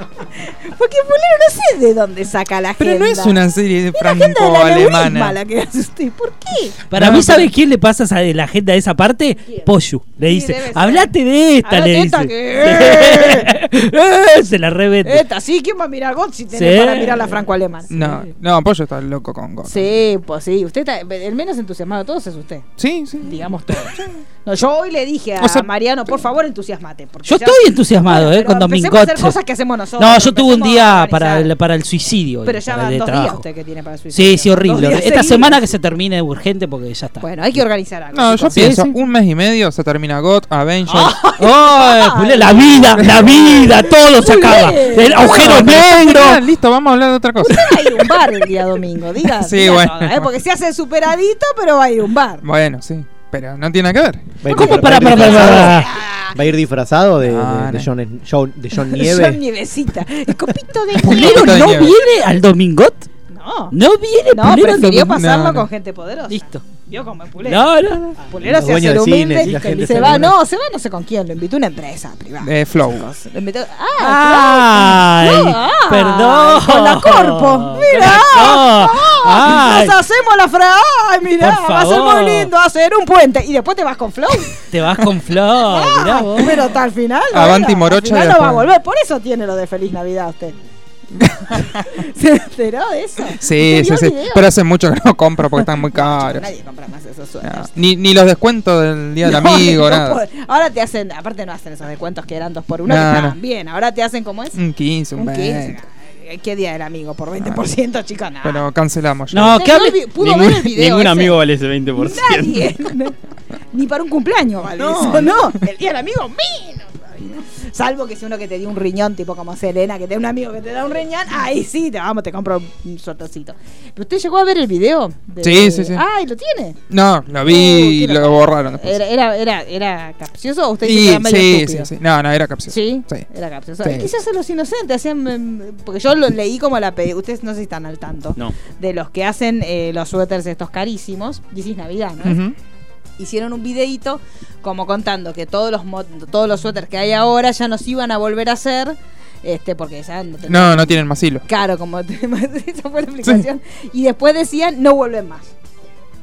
Porque Pulero no sé de dónde saca la Pero no agenda. es una serie La agenda de la neurisma franco-alemana. la que hace usted. ¿Por qué? Para No, mí, pero- ¿sabes quién le pasa esa- la agenda de esa parte? ¿Quién? Pollo. Le Sí, dice, debe ser. hablate de esta, Hablate le de dice. esta que- Eh, Se la revende. Esta, sí, ¿quién va a mirar God si tenés Sí. para mirar la franco-alemana? No, no, Pollo está loco con Gon. Sí, pues sí. Usted está, el menos entusiasmado de todos es usted. Sí, sí. Digamos todo. No, yo hoy le dije a O sea, Mariano, por favor, entusiasmate. porque Yo ya- estoy entusiasmado, Bueno, eh, con pero empecemos a Domingote. hacer cosas que hacemos nosotros. No, yo tuve un empecemos día a para el, organizar. para el suicidio. hoy, Pero ya para el van de dos días trabajo. usted que tiene para suicidio. Sí, sí, horrible. Dos días Esta seguidos. semana que se termine urgente porque ya está. Bueno, hay que organizar algo. No, yo chicos. Sí, pienso, sí. un mes y medio se termina God, Avengers. Ah, ¡Ay, Julián, la vida, la vida, todo se Muy acaba. bien. El agujero No, Ah, negro. listo, vamos a hablar de otra cosa. Va a ir un bar el día domingo, diga. Sí, diga bueno. toda, ¿eh? Porque se hace superadito, pero va a ir un bar. Bueno, sí, pero no tiene nada que ver. Va a ir ¿Cómo? disfra- Para, va a para, ir para, disfrazado- para. Va a ir disfrazado de, de- No, de no. John, John- de John Son Nieve. nievecita. El copito de ¿Pulero hielo. Puta no nieve. viene al Domingot? No. No viene No, Pulero al prefirió Domingot. pasarlo no, no. con gente poderosa. Listo. Vio como el pulero. No, no, no. Pulero Los se hace dueños el de cine, humilde. la gente se se va, reúne. no, se va no sé con quién. Lo invitó una empresa privada. De Eh, Flow. Lo invitó. Ah, Ay, claro. Ah, perdón. Con la corpo. Con Mira. la cor- Ay. Nos hacemos la fra. Ay, mira, Ah. Por va a ser muy favor. lindo hacer un puente. Y después te vas con Flow. Te vas con Flor, mirá vos. Pero hasta el final. Avanti bueno, Morocha Al y final no va a después- volver. Por eso tiene lo de Feliz Navidad usted. ¿Se enteró de eso? Sí, sí, ¿Vio el sí. video? Pero hace mucho que no compro porque están muy caros. Nadie compra más esos suéteres. No, Ni, ni los descuentos del día del No, amigo, no nada. pod- Ahora te hacen, aparte no hacen esos descuentos que eran dos por uno, No, que no. estaban bien. Ahora te hacen como es. Un Ah. 15, un Un 15. 20. Ay, ¿Qué día del amigo? Por 20%, chicos, nada. Pero cancelamos ya. No, Usted que hable- vi- pudo ningún ver el video ningún ese. amigo vale ese 20%. Nadie. Ni para un cumpleaños vale No. eso, ¿no? El día del amigo, menos. todavía. Salvo que sea uno que te dio un riñón, tipo como Serena, que te un amigo que te da un riñón, ahí sí, te vamos, te compro un- un sortecito. ¿Pero usted llegó a ver el video? de- Sí, sí, sí. Ah, ¿y lo tiene? No, lo vi Uh, y qué lo loco. borraron después. ¿Era, era, era, era capcioso o usted dice que Y, era medio sí, sí, estúpido? sí. No, no, era capcioso. Sí, Sí. era capcioso. Sí. Es que se hacen los inocentes, hacían. em, Porque yo lo leí como la pedí. Ustedes no sé si están al tanto. No. De los que hacen eh, los suéteres estos carísimos. Dices Navidad, ¿no? Ujú. Hicieron un videíto como contando que todos los mo- todos los suéteres que hay ahora ya nos iban a volver a hacer. Este, porque ya no tenían- No, no tienen más hilo. Claro, como esa fue la explicación. Y después decían, no vuelven más.